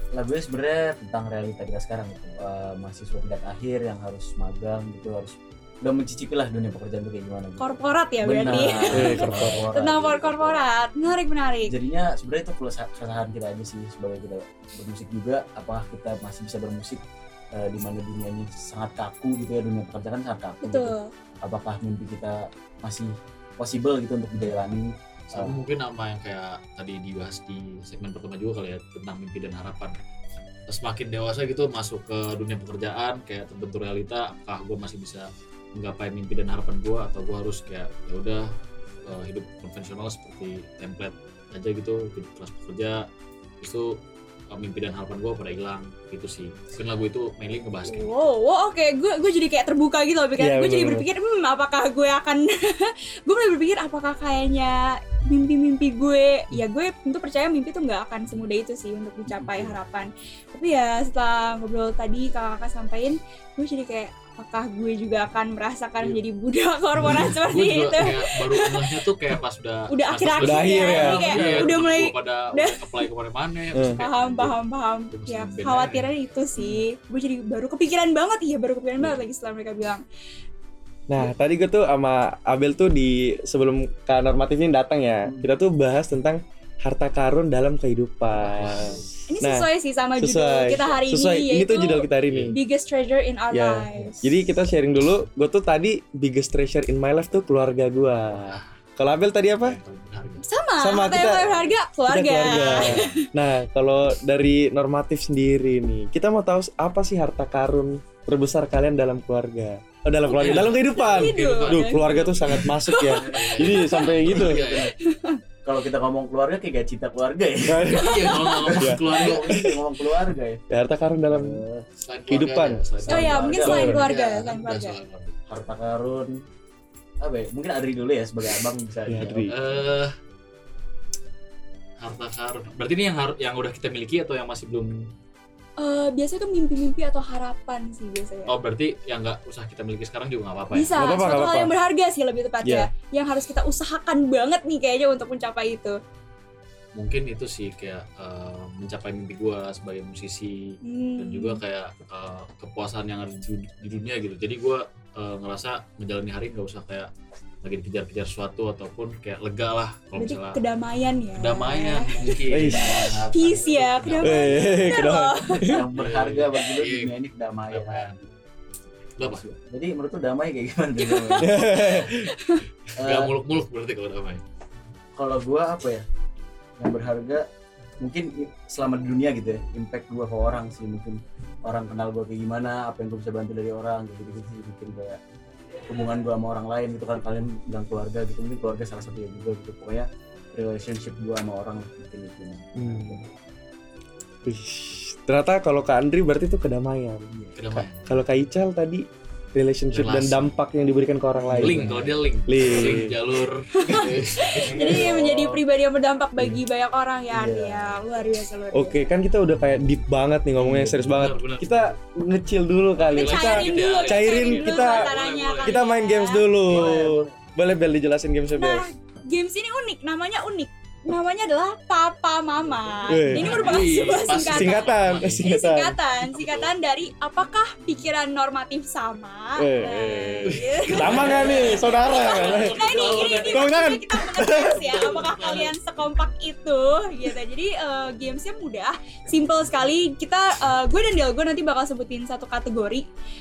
lagunya sebenarnya tentang realita kita sekarang gitu Eh, mahasiswa tingkat akhir yang harus magang gitu harus udah mencicipi lah dunia pekerjaan itu kayak gimana gitu. Korporat ya Benar. berarti. Eh, korporat. Tentang korporat. Menarik menarik. jadinya sebenarnya itu keles- keresahan kita aja sih sebagai kita bermusik juga apakah kita masih bisa bermusik eh, di mana dunianya sangat kaku gitu ya dunia pekerjaan sangat kaku gitu. Betul. apakah mimpi kita masih possible gitu untuk dijalani Ah. sama mungkin sama yang kayak tadi dibahas di segmen pertama juga kali ya tentang mimpi dan harapan semakin dewasa gitu masuk ke dunia pekerjaan kayak terbentur realita apakah gue masih bisa menggapai mimpi dan harapan gue atau gue harus kayak ya udah eh, hidup konvensional seperti template aja gitu hidup kelas pekerja Terus itu eh, mimpi dan harapan gue pada hilang gitu sih mungkin lagu itu mainly ngebahas kayak Wow, wow, oke, gue gue jadi kayak terbuka gitu loh pikiran. Iya, gue jadi bener-bener. berpikir, hmm, apakah gue akan, gue mulai berpikir apakah kayaknya mimpi-mimpi gue ya gue tentu percaya mimpi tuh nggak akan semudah itu sih untuk mencapai Iya. harapan tapi ya setelah ngobrol tadi kakak-kakak sampaikan gue jadi kayak apakah gue juga akan merasakan Iya. menjadi budak korporat seperti gue juga itu kayak baru ngehnya tuh kayak pas udah Udah pas akhir-akhir Udah akhir ya. Jadi kayak Iya, udah temen mulai- gua pada udah. Iya. apply kemana-mana ya, Eh. terus kayak, paham paham paham Terus ya band aja. khawatiran itu sih Hmm. gue jadi baru kepikiran banget iya baru kepikiran banget lagi setelah mereka bilang Nah, tadi gue tuh sama Abel tuh di sebelum ke normatif ini datang ya, Hmm. kita tuh bahas tentang harta karun dalam kehidupan. ini Nah, sesuai sih sama judul sesuai. kita hari Sesuai, ini ini yaitu tuh judul kita hari ini. biggest treasure in our Ya, lives Jadi kita sharing dulu, gue tuh tadi biggest treasure in my life tuh keluarga gue. Kalau Abel tadi apa? yang paling berharga. sama, Sama, apa yang kita- paling berharga keluarga, Kita keluarga. Nah, kalau dari normatif sendiri nih, kita mau tahu apa sih harta karun terbesar kalian dalam keluarga? Oh, dalam keluarga, dalam kehidupan. Hidup. Duh, keluarga tuh sangat masuk ya. Jadi sampai gitu. Iya, iya. Kalau kita ngomong keluarga kayak gak cinta keluarga ya. Iya, kalau nggak ngomong Iya. keluarga Kita ngomong keluarga ya. Ya, harta karun dalam Eh, selain keluarga Kehidupan. ya, selain oh ya Keluarga. mungkin selain keluarga Iya, selain bukan keluarga selain keluarga. harta karun apa ya? Mungkin Adri dulu ya sebagai abang bisa. Ya, jawab. Adri. Eh, harta karun. Berarti ini yang har- yang udah kita miliki atau yang masih belum? Eh, biasanya tuh mimpi-mimpi atau harapan sih biasanya Oh, berarti yang nggak usah kita miliki sekarang juga nggak apa-apa ya? bisa Nggak apa-apa, suatu nggak hal apa-apa. Iya. yang berharga sih lebih tepatnya yang harus kita usahakan banget nih kayaknya untuk mencapai itu Mungkin itu sih kayak eh, mencapai mimpi gua sebagai musisi Hmm. dan juga kayak eh, kepuasan yang ada di, du- di dunia gitu. Jadi gua eh, ngerasa menjalani hari nggak usah kayak lagi dikejar-kejar sesuatu ataupun kayak lega lah kalau berarti misalnya kedamaian ya kedamaian mungkin. Eish. Nah, peace ya Kedamaian. kedamaian Eh, Bener kenapa? loh. Yang berharga bagi lu di Iya. dunia ini kedamaian. Lah, Eh. Pak. Jadi menurut lu damai kayak gimana? Nggak Eh, muluk-muluk berarti kalau damai. kalau gua apa ya yang berharga mungkin i- selama di dunia gitu ya impact gua ke orang sih mungkin orang kenal gua kayak gimana apa yang gua bisa bantu dari orang gitu gitu sih mungkin kayak hubungan gua sama orang lain gitu kan kalian bilang keluarga gitu mungkin keluarga salah satu ya juga gitu pokoknya relationship gua sama orang mungkin gitu Hmm. Wih, ternyata kalau Kak Andri berarti itu kedamaian. Kedamaian. Ka- Kalau Kak Ical tadi relationship dan Relasi. dampak yang diberikan ke orang lain. Link kalau dia link. Link. jalur. jadi menjadi Iya. pribadi yang berdampak bagi banyak orang ya Iya. Arya luar biasa luar biasa Oke, kan kita udah kayak deep banget nih ngomongnya serius banget. Iya, Benar, benar. Kita ngecil dulu kali. Kita Kita cairin dulu, cairin, kita- masalahnya kali kita main ya. games dulu. Boleh. Boleh Bel dijelasin gamesnya Bel. Nah, games ini unik, namanya unik. Namanya adalah Papa Mama. Wih. Ini merupakan Wih, sebuah Iya, pas- singkatan. Singkatan, Ini Ini singkatan. singkatan, singkatan dari apakah pikiran normatif sama? Eh, Nah, eh. iya. Sama nggak nih, saudara? Nah ini ini ini Tepuk tangan. maksudnya kita mengetes ya apakah kalian sekompak itu gitu. Jadi eh, gamesnya mudah, simple sekali. Kita eh, gue dan Del gue nanti bakal sebutin satu kategori.